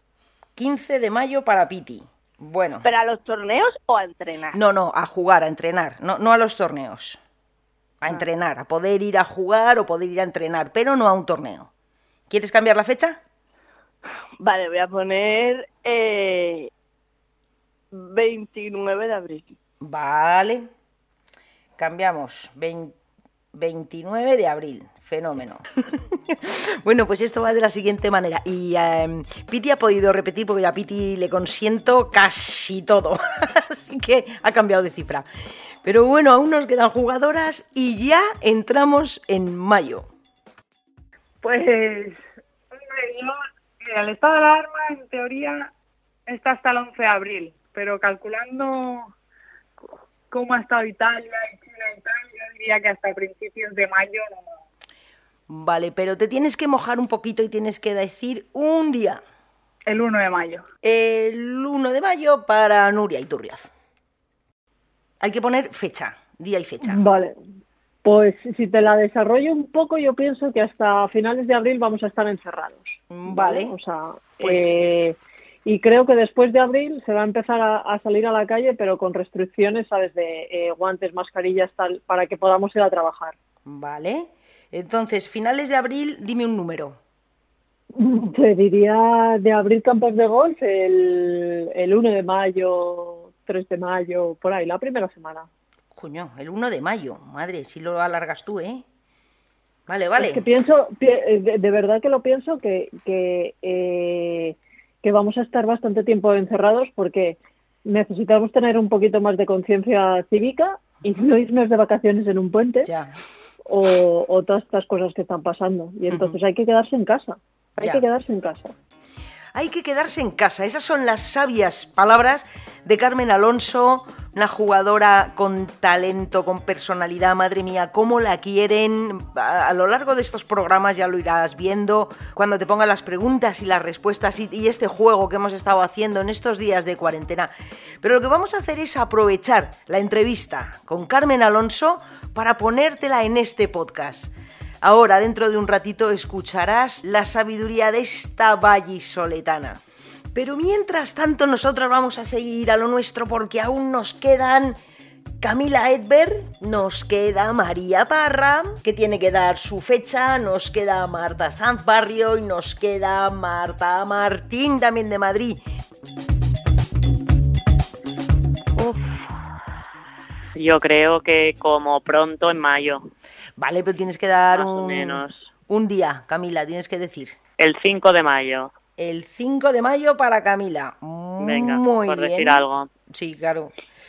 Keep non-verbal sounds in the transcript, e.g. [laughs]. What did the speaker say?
15 de mayo para Piti. Bueno. ¿Pero a los torneos o a entrenar? No, no, a jugar, a entrenar, no, no a los torneos. A entrenar, a poder ir a jugar o poder ir a entrenar, pero no a un torneo. ¿Quieres cambiar la fecha? Vale, voy a poner eh, 29 de abril. Vale. Cambiamos. Vein- 29 de abril. Fenómeno. [laughs] bueno, pues esto va de la siguiente manera. Y em, Piti ha podido repetir porque a Piti le consiento casi todo. [laughs] Así que ha cambiado de cifra. Pero bueno, aún nos quedan jugadoras y ya entramos en mayo. Pues, hombre, yo, mira, el estado de alarma en teoría está hasta el 11 de abril, pero calculando cómo ha estado Italia y China y tal, yo diría que hasta principios de mayo no. Vale, pero te tienes que mojar un poquito y tienes que decir un día. El 1 de mayo. El 1 de mayo para Nuria Iturriaz. Hay que poner fecha, día y fecha. Vale. Pues si te la desarrollo un poco, yo pienso que hasta finales de abril vamos a estar encerrados. Vale. O sea, Pues- eh, y creo que después de abril se va a empezar a, a salir a la calle, pero con restricciones, ¿sabes? De eh, guantes, mascarillas, tal, para que podamos ir a trabajar. Vale. Entonces, finales de abril, dime un número. [laughs] Te diría de abrir campos de golf el, el 1 de mayo, 3 de mayo, por ahí, la primera semana. Coño, el 1 de mayo. Madre, si lo alargas tú, ¿eh? Vale, vale. Es que pienso, pi- eh, de, de verdad que lo pienso, que, que, eh, que vamos a estar bastante tiempo encerrados porque necesitamos tener un poquito más de conciencia cívica y no irnos de vacaciones en un puente Ya. o, o todas estas cosas que están pasando. Y entonces hay que quedarse en casa. Hay Ya. que quedarse en casa. Hay que quedarse en casa. Esas son las sabias palabras de Carmen Alonso, una jugadora con talento, con personalidad. Madre mía, cómo la quieren. A, lo largo de estos programas ya lo irás viendo. Cuando te pongan las preguntas y las respuestas y, y este juego que hemos estado haciendo en estos días de cuarentena. Pero lo que vamos a hacer es aprovechar la entrevista con Carmen Alonso para ponértela en este podcast. Ahora, dentro de un ratito, escucharás la sabiduría de esta vallisoletana. Pero mientras tanto, nosotros vamos a seguir a lo nuestro porque aún nos quedan Camila Edberg, nos queda María Parra, que tiene que dar su fecha, nos queda Marta Sanz Barrio y nos queda Marta Martín, también de Madrid. Yo creo que como pronto en mayo. Vale, pero tienes que dar Más o un, menos. un día, Camila, tienes que decir. El 5 de mayo. El 5 de mayo para Camila. Venga, Muy por bien. decir algo. Sí, claro.